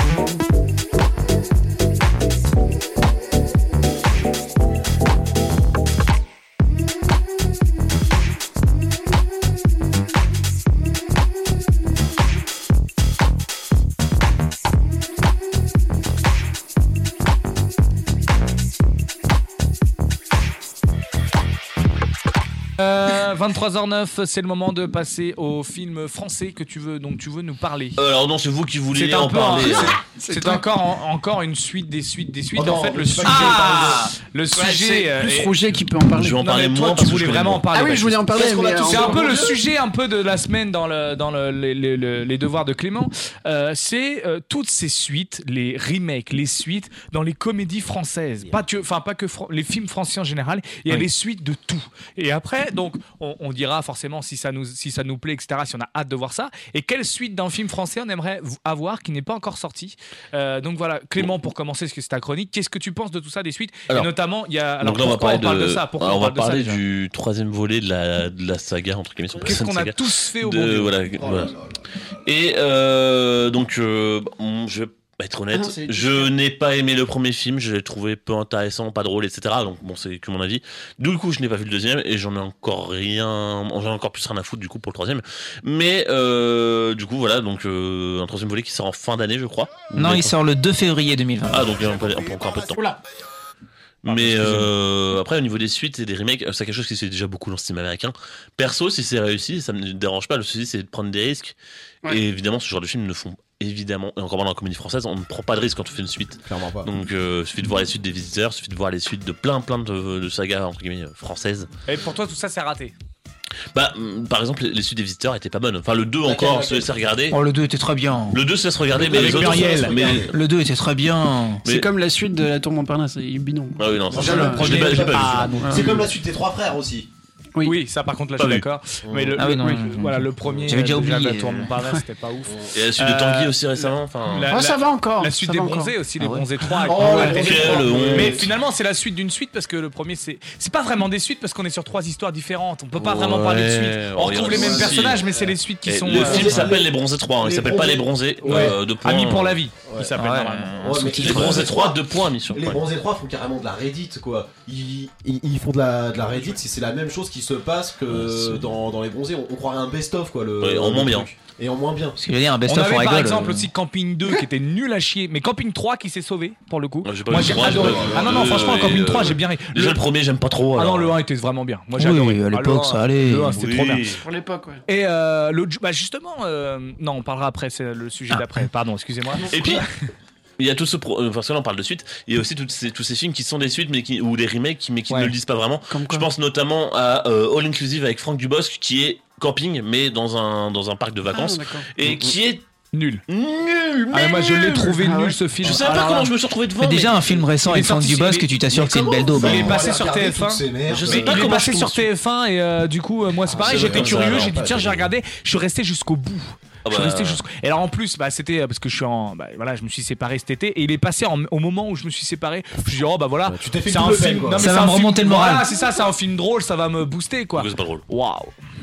Euh, 23h09, c'est le moment de passer au film français que tu veux, donc tu veux nous parler. Euh, alors non, c'est vous qui voulez C'est un en peu parler. un- c'est- C'est encore, en- encore une suite des suites des suites. Oh non, en fait, le mais c'est sujet. pas que je vais Ah parler. le Ouais, sujet. c'est euh, plus est- Roger qui peut en parler. Je vais en Non, parler mais toi, Tu moins parce que voulais je connais vraiment en moins. parler. Ah oui, je voulais en parler, Parce qu'on a mais tous- en- C'est un peu en- le sujet un peu de la semaine dans le dans le- les, les- les- les devoirs de Clément. Euh, c'est euh, toutes ces suites, les remakes, les suites dans les comédies françaises. Pas que, enfin pas que fran- les films français en général. Il y a Oui. les suites de tout. Et après, donc on, on dira forcément si ça nous si ça nous plaît, etc. Si on a hâte de voir ça. Et quelle suite d'un film français on aimerait v- avoir qui n'est pas encore sorti. Euh, donc voilà, Clément pour commencer, parce que c'est ta chronique. Qu'est-ce que tu penses de tout ça des suites Alors, Et notamment, il y a alors Donc là, on va pourquoi parler on parle de, de, ça Pourquoi alors, on va parle de ça, parler déjà du troisième volet de la, de la saga entre guillemets. sur Qu'est-ce personne qu'on a saga. tous fait au de, bon Dieu. voilà, Oh voilà. là là. Et euh, donc, euh, bon, je vais être honnête, Ah non, c'est les je n'ai pas aimé le premier film, je l'ai trouvé peu intéressant, pas drôle, etc. Donc bon, c'est que mon avis. Du coup, je n'ai pas vu le deuxième et j'en ai encore rien, j'en ai encore plus rien à foutre du coup pour le troisième. Mais euh, du coup, voilà, donc euh, un troisième volet qui sort en fin d'année, je crois. Non, Mais- il sort le 2 février 2020. Ah, donc il y a encore encore un peu de temps. Mais euh, après, au niveau des suites et des remakes, euh, c'est quelque chose qui se fait déjà beaucoup dans le cinéma américain. Perso, si c'est réussi, ça me dérange pas. Le souci, c'est de prendre des risques. Et évidemment, ce genre de films ne font évidemment, et encore moins dans la comédie française, on ne prend pas de risque quand on fait une suite. Clairement pas. Donc, euh, il suffit de voir les suites des visiteurs, il suffit de voir les suites de plein, plein de, de sagas entre guillemets euh, françaises. Et pour toi, tout ça, c'est raté. Bah, hum, par exemple, les suites des visiteurs étaient pas bonnes. Enfin, le 2 encore, se laissait regarder. Oh, le 2 était très bien. Le 2 se laisse regarder, Ah, mais Avec les autres, Muriel. mais- Le 2 était très bien. Mais- C'est comme la suite de La Tour Montparnasse, c'est bidon. Ah oui, non, ça, Déjà, je l'ai le pas- je l'ai premier- pas- je l'ai pas vu. Ah, non. C'est comme la suite des trois frères aussi. Oui. ça par contre là Pas je suis vu. d'accord. Mais le, Ah oui, le- non, oui, non, le- non. voilà le premier. J'avais déjà euh, oublié. La tour Montparnasse, c'était pas ouf. Euh, Et la suite de Tanguy aussi récemment, enfin- la- Oh, ça la- va encore, La suite ça des va bronzés encore. aussi, Ah les ouais. bronzés 3. Oh, avec- ouais, avec- quelle Mais honte. finalement c'est la suite d'une suite parce que le premier c'est c'est pas vraiment des suites parce qu'on est sur trois histoires différentes. On peut pas vraiment parler de suite. Ouais, On retrouve regarde, les mêmes si. personnages mais c'est les suites qui Et sont. Le euh, film s'appelle Les Bronzés 3, hein, il s'appelle pas Les Bronzés euh, Ouais. de points. Amis pour la vie. Ouais. Il s'appelle Ouais. normalement. Ouais, mais Les Bronzés 3, deux points, mission. Les bronzés 3 font carrément de la Reddit, quoi. Ils, ils- ils font de la, de la Reddit, si c'est la même chose qui se passe que dans, dans les bronzés. On, on croirait un best-of, quoi. Le, Ouais, en le moins bien. truc. Et en moins bien. Parce que je veux dire, un best-of, on avait on par rigole, exemple euh. aussi Camping 2 qui était nul à chier, mais Camping 3 qui s'est sauvé pour le coup. pas Moi vu le j'ai trois, j'ai adoré. pas vu le Ah non, non, deux, franchement, et Camping le- 3, j'ai bien ri. Déjà, Euh, le premier, j'aime pas trop. Ah non, alors. le 1 était vraiment bien. Moi Oui, j'adore. oui, à l'époque, ça allait. Le 1 c'était Oui. trop bien. Pour l'époque, ouais. Et euh, l'autre ju- bah justement, euh, non, on parlera après, c'est le sujet d'après. Pardon, excusez-moi. Ah. Et puis, il y a tout ce. pro- euh, Parce que là, on parle de suite. Il y a aussi toutes ces, tous ces films qui sont des suites mais qui, ou des remakes qui- mais qui ne le disent pas vraiment. Je pense notamment à euh, All Inclusive avec Franck Dubosc qui est camping mais dans un, dans un parc de vacances. Ah, d'accord. et qui est. Nul. Nul, Ah, mais moi, je l'ai nul. trouvé Ah nul, ouais. ce film. Je sais pas Alors comment là- je me suis retrouvé devant. Mais déjà, mais- un film récent Il est avec Franck sorti- Dubosc mais- que tu t'assures que c'est une belle daube. Il est hein. passé sur TF1. merdes. Je sais Mais pas il est comment passé je sur trouve TF1 et euh, du coup, euh, moi c'est Ah, pareil, c'est j'étais vrai, curieux, ça, j'ai dit alors, tiens, pas j'ai regardé, je suis resté jusqu'au bout. Ah je suis bah. resté jusqu'au- Et alors en plus, bah, c'était euh, parce que je suis en. bah, voilà, je me suis séparé cet été et il est passé en- au moment où je me suis séparé. Je me suis dit, oh bah voilà, t'es fait c'est une un double film. peine, quoi. non, mais Ça c'est va un me film- remonter le moral. Voilà, c'est ça, c'est un film drôle, ça va me booster quoi. C'est pas drôle. Waouh.